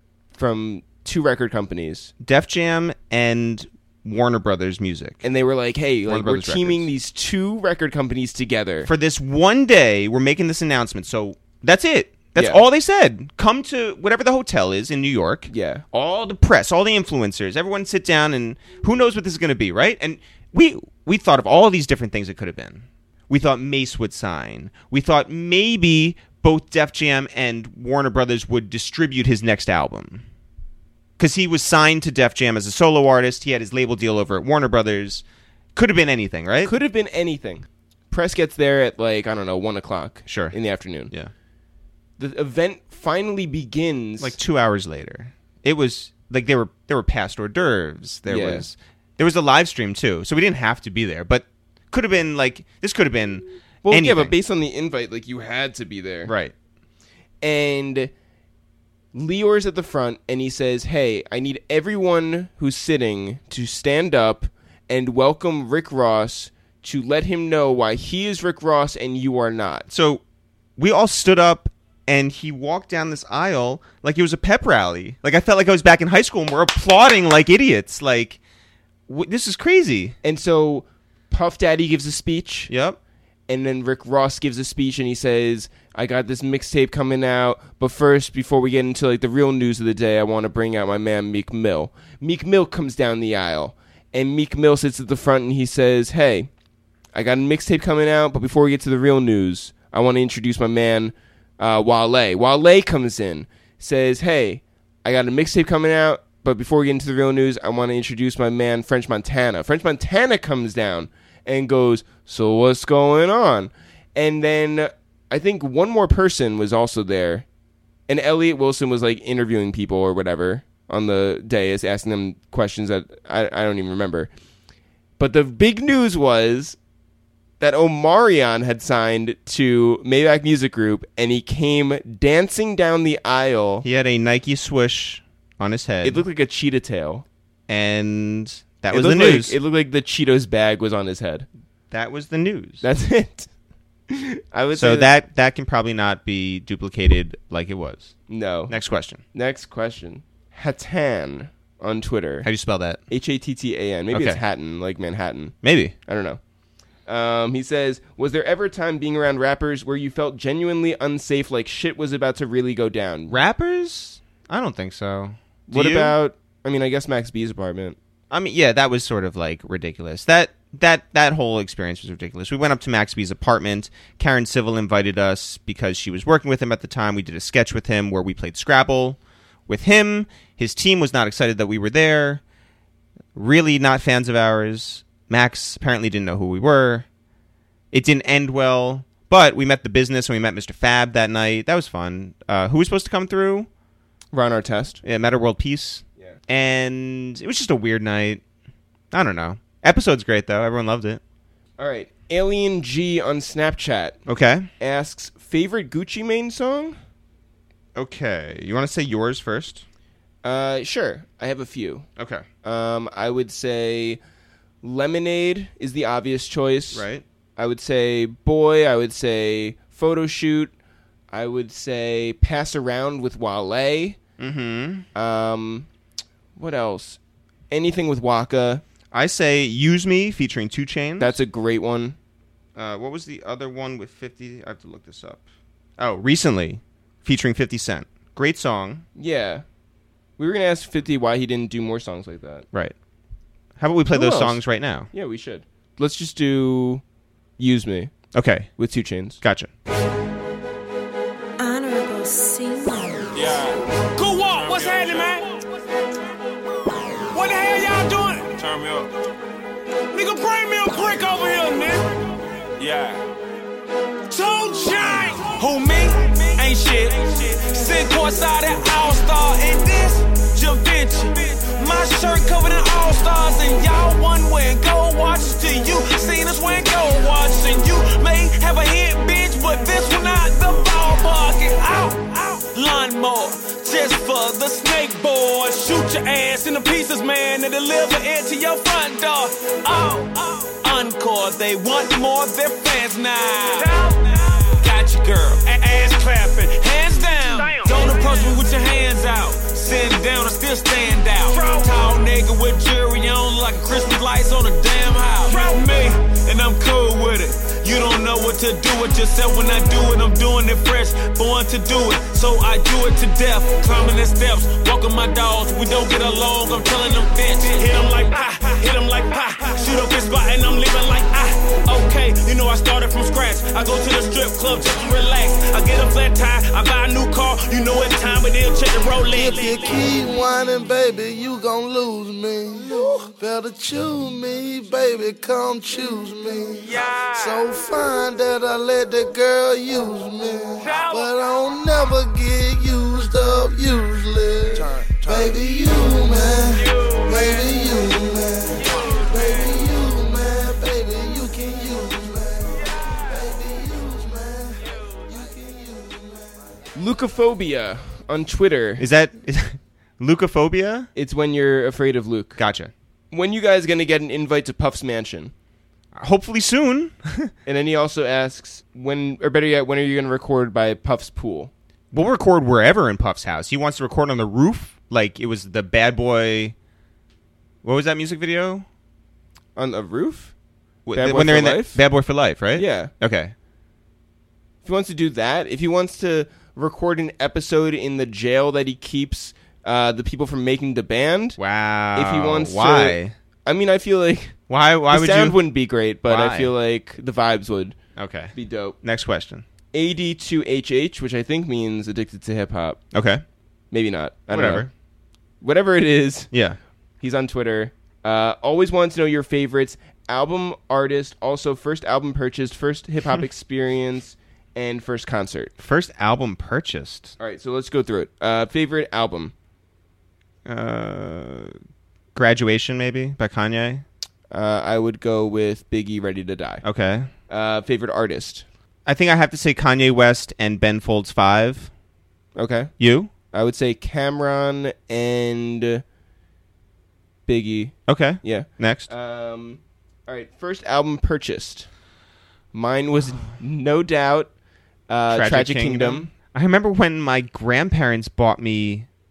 from two record companies, Def Jam and Warner Brothers Music. and they were like, "Hey, Warner like we're Brothers teaming Records. these two record companies together." For this one day, we're making this announcement. So that's it. That's Yeah. all they said. Come to whatever the hotel is in New York. yeah. All the press, all the influencers, everyone sit down and who knows what this is going to be, right? And we we thought of all these different things it could have been. We thought Mace would sign. We thought maybe both Def Jam and Warner Brothers would distribute his next album. because he was signed to Def Jam as a solo artist. He had his label deal over at Warner Brothers. Could have been anything, right? Could have been anything. Press gets there at like I don't know one o'clock. Sure. In the afternoon, yeah. the event finally begins. Like two hours later, it was like they were there were past hors d'oeuvres. There Yeah. was there was a live stream too, so we didn't have to be there. But could have been like this. Could have been well, anything. yeah, but based on the invite, like you had to be there. right. And Leor's at the front, and he says, "Hey, I need everyone who's sitting to stand up and welcome Rick Ross." To let him know why he is Rick Ross and you are not. So we all stood up. And he walked down this aisle like it was a pep rally. Like I felt like I was back in high school, and we're applauding like idiots. Like w- this is crazy. And so Puff Daddy gives a speech. Yep. and then Rick Ross gives a speech and he says, "I got this mixtape coming out, but first, before we get into like the real news of the day, I want to bring out my man Meek Mill." Meek Mill comes down the aisle, and Meek Mill sits at the front and he says, "Hey, I got a mixtape coming out, but before we get to the real news, I want to introduce my man uh, Wale." Wale comes in, says, "Hey, I got a mixtape coming out." But before we get into the real news, I want to introduce my man French Montana. French Montana comes down and goes, "So what's going on?" And then I think one more person was also there, and Elliot Wilson was like interviewing people or whatever on the dais, asking them questions that I, I don't even remember. But the big news was that Omarion had signed to Maybach Music Group, and he came dancing down the aisle. He had a Nike swoosh on his head, It looked like a cheetah tail. and that It was the looked like- news. it looked like the Cheetos bag was on his head. that was the news. That's it. I would So say that that can probably not be duplicated like it was. no. Next Next, question. question. Hatan on Twitter. How do you spell that? H A T T A N. Maybe it's Okay. Hatton, like Manhattan. Maybe. I don't know. Um, he says, "Was there ever a time being around rappers where you felt genuinely unsafe, like shit was about to really go down?" Rappers? I don't think so. Do what you? about? I mean, I guess Max B's apartment. I mean, yeah, that was sort of like ridiculous. That that that whole experience was ridiculous. We went up to Max B's apartment. Karen Civil invited us because she was working with him at the time. We did a sketch with him where we played Scrabble with him. His team was not excited that we were there. Really not fans of ours. Max apparently didn't know who we were. It didn't end well. But we met the business and we met Mr. Fab that night. That was fun. Uh, who was supposed to come through? Ron Artest. Yeah, Matter World Peace Yeah. and it was just a weird night. I don't know. Episode's great though. Everyone loved it. All right. Alien G on Snapchat Okay. asks, "Favorite Gucci Mane song?" Okay. You want to say yours first? Uh, sure. I have a few. Okay. Um, I would say Lemonade is the obvious choice. Right. I would say Boy. I would say Photo Shoot. I would say Pass Around with Wale. Mm-hmm. Um, what else? Anything with Waka. I say "Use Me" featuring Two Chains. That's a great one. uh, what was the other one with Fifty? I have to look this up. Oh, recently, featuring Fifty Cent. Great song. Yeah. We were going to ask 50 why he didn't do more songs like that. Right. How about we play Who those else? songs right now? Yeah, we should. Let's just do Use Me Okay. with Two Chains. Gotcha. Honorable Seymour. Cool walk, what's happening, man? What the hell y'all doing? Turn me up. Nigga, bring me a brick over here, nigga. Yeah. Two giant. Who me? Ain't shit. Sit courtside at All Star, and this Jim Vinci. My shirt covered in All Stars, and y'all one wearing gold watches to you. Seen us wearing gold watches, and you may have a hit, bitch, but this one not the ballpark. And out, out, lawnmower, just for the snake boy. Shoot your ass into pieces, man, and deliver it to your front door. Oh, oh. encore, they want more of their fans now. Got your girl, a- ass clapping, hands down. Don't approach me with your hands out. Sitting down, I still stand out. Tall nigga with jewelry on, like a Christmas lights on a damn house. Me, and I'm cool with it. You don't know what to do with yourself when I do it. I'm doing it fresh, born to do it. So I do it to death. Climbing the steps, walking my dogs. We don't get along, I'm telling them bitch. Hit 'em like ah, hit 'em like pie. Shoot up his spot and I'm leaving like ah. Okay, you know I started from scratch. I go to the strip club just to relax. I get a flat tire, I buy a new car. You know it's time, but they'll check the If Rolex. you keep whining, baby, you gon' lose me. Better choose me, baby, come choose me. So fine that I let the girl use me. But I don't never get used up usually. Baby, you man, baby, you man. Baby, you man, baby, you can use man. Baby, use man, you can use man. Lucophobia on Twitter. Is that is leukophobia? it's when you're afraid of Luke. Gotcha. When you guys going to get an invite to Puff's mansion? Hopefully soon. And then he also asks, when, or better yet, when are you going to record by Puff's pool? We'll record wherever in Puff's house. He wants to record on the roof, like it was the Bad Boy. What was that music video? On a roof? W- Bad th- Boy when they're for in that- Life? Bad Boy for Life, right? Yeah. Okay. If he wants to do that, if he wants to record an episode in the jail that he keeps uh, the people from making the band, Wow. if he wants why? to, I mean, I feel like why? Why the would sound you? wouldn't be great, but I Why? feel like the vibes would okay. be dope. Next question. AD2HH, which I think means addicted to hip hop. Okay. Maybe not. I don't Whatever. know. Whatever it is, Yeah. He's on Twitter. Uh, always wants to know your favorites. Album artist, also first album purchased, first hip hop experience, and first concert. First album purchased. All right, so let's go through it. Uh, favorite album? Uh, graduation maybe by Kanye. Uh, I would go with Biggie, Ready to Die. Okay. Uh, favorite artist? I think I have to say Kanye West and Ben Folds Five. Okay. You? I would say Cameron and Biggie. Okay. Yeah. Next. Um, all right, first album purchased. Mine was no doubt uh, Tragic, Kingdom. I remember when my grandparents bought me.